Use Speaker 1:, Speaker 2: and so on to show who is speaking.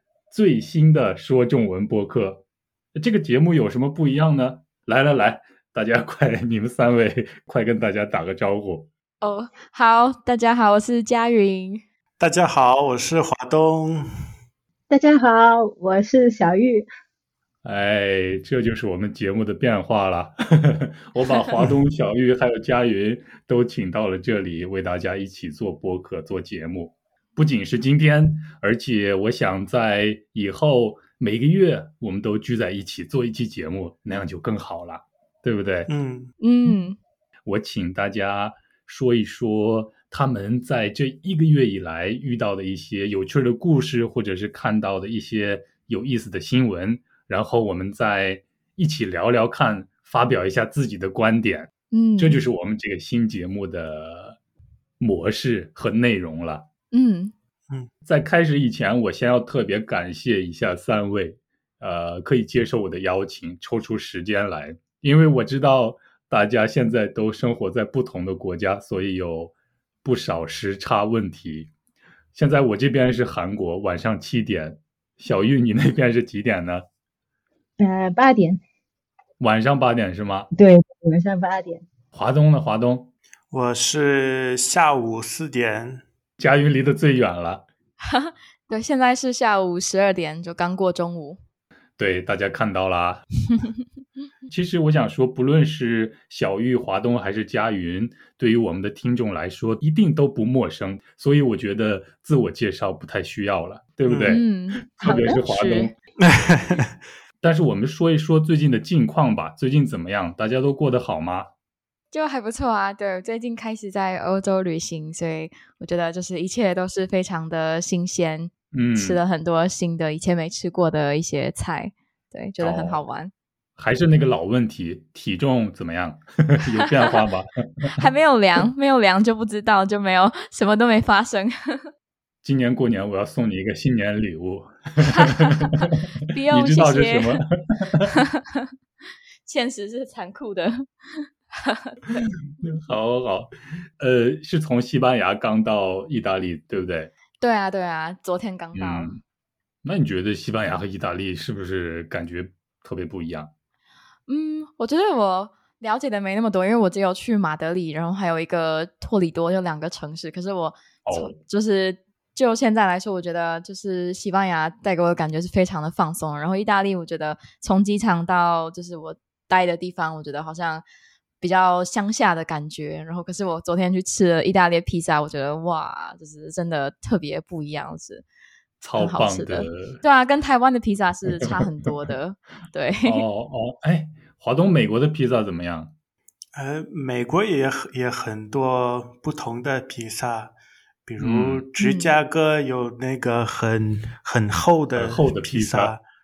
Speaker 1: 最新的说中文播客。这个节目有什么不一样呢？来来来，大家快，你们三位快跟大家打个招呼。
Speaker 2: 哦，好，大家好，我是佳云。
Speaker 3: 大家好，我是华东。
Speaker 4: 大家好，我是小玉。
Speaker 1: 哎，这就是我们节目的变化了。 我把华东、小玉还有佳云都请到了这里，为大家一起做播客、做节目。不仅是今天，而且我想在以后每个月我们都聚在一起做一期节目，那样就更好了，对不对？
Speaker 3: 嗯，
Speaker 2: 嗯，
Speaker 1: 我请大家说一说他们在这一个月以来遇到的一些有趣的故事，或者是看到的一些有意思的新闻，然后我们再一起聊聊看，发表一下自己的观点。
Speaker 2: 嗯，
Speaker 1: 这就是我们这个新节目的模式和内容了。
Speaker 2: 嗯，
Speaker 1: 在开始以前，我先要特别感谢一下三位，呃，可以接受我的邀请，抽出时间来，因为我知道大家现在都生活在不同的国家，所以有不少时差问题。现在我这边是韩国，晚上七点，小玉你那边是几点呢？
Speaker 4: 呃，八点，
Speaker 1: 晚上八点是吗？
Speaker 4: 对，晚上八点。
Speaker 1: 华东呢？华东，
Speaker 3: 我是下午四 点。
Speaker 1: 佳云离得最远了。
Speaker 2: 对，现在是下午十二点，就刚过中午。
Speaker 1: 对，大家看到啦。 其实我想说，不论是小玉、华东还是佳云，对于我们的听众来说，一定都不陌生。所以我觉得自我介绍不太需要了，对不对？
Speaker 2: 嗯，
Speaker 1: 特别是华东
Speaker 2: 是。
Speaker 1: 但是我们说一说最近的近况吧，最近怎么样？大家都过得好吗？
Speaker 2: 就还不错啊。对，最近开始在欧洲旅行，所以我觉得就是一切都是非常的新鲜，
Speaker 1: 嗯，
Speaker 2: 吃了很多新的、以前没吃过的一些菜，对，觉得很
Speaker 1: 哦
Speaker 2: 好玩。
Speaker 1: 还是那个老问题，体重怎么样？ 有变化吗？
Speaker 2: 还没有量，没有量就不知道，就没有什么都没 发生。
Speaker 1: 今年过年我要送你一个新年礼物，
Speaker 2: 不用，
Speaker 1: 你知道
Speaker 2: 谢
Speaker 1: 是
Speaker 2: 谢
Speaker 1: 什么？
Speaker 2: 现实是残酷的。
Speaker 1: 好好好，呃，是从西班牙刚到意大利，对不对？
Speaker 2: 对啊，对啊，昨天刚到。
Speaker 1: 嗯，那你觉得西班牙和意大利是不是感觉特别不一样？
Speaker 2: 嗯，我觉得我了解的没那么多，因为我只有去马德里，然后还有一个托里多，就两个城市。可是我从、
Speaker 1: 哦
Speaker 2: 就是就现在来说，我觉得就是西班牙带给我的感觉是非常的放松，然后意大利，我觉得从机场到就是我待的地方，我觉得好像。比较乡下的感觉，然后可是我昨天去吃了意大利披萨，我觉得哇，就是真的特别不一样，是
Speaker 1: 超
Speaker 2: 很好
Speaker 1: 棒
Speaker 2: 吃
Speaker 1: 的！
Speaker 2: 的对啊，跟台湾的披萨是差很多的，对，
Speaker 1: 哦哦，哎，华东美国的披萨怎么样？
Speaker 3: 呃，美国也很也很多不同的披萨，比如
Speaker 1: 嗯
Speaker 3: 芝加哥有那个很很厚的
Speaker 1: 很厚的披
Speaker 3: 披
Speaker 1: 萨
Speaker 3: 萨，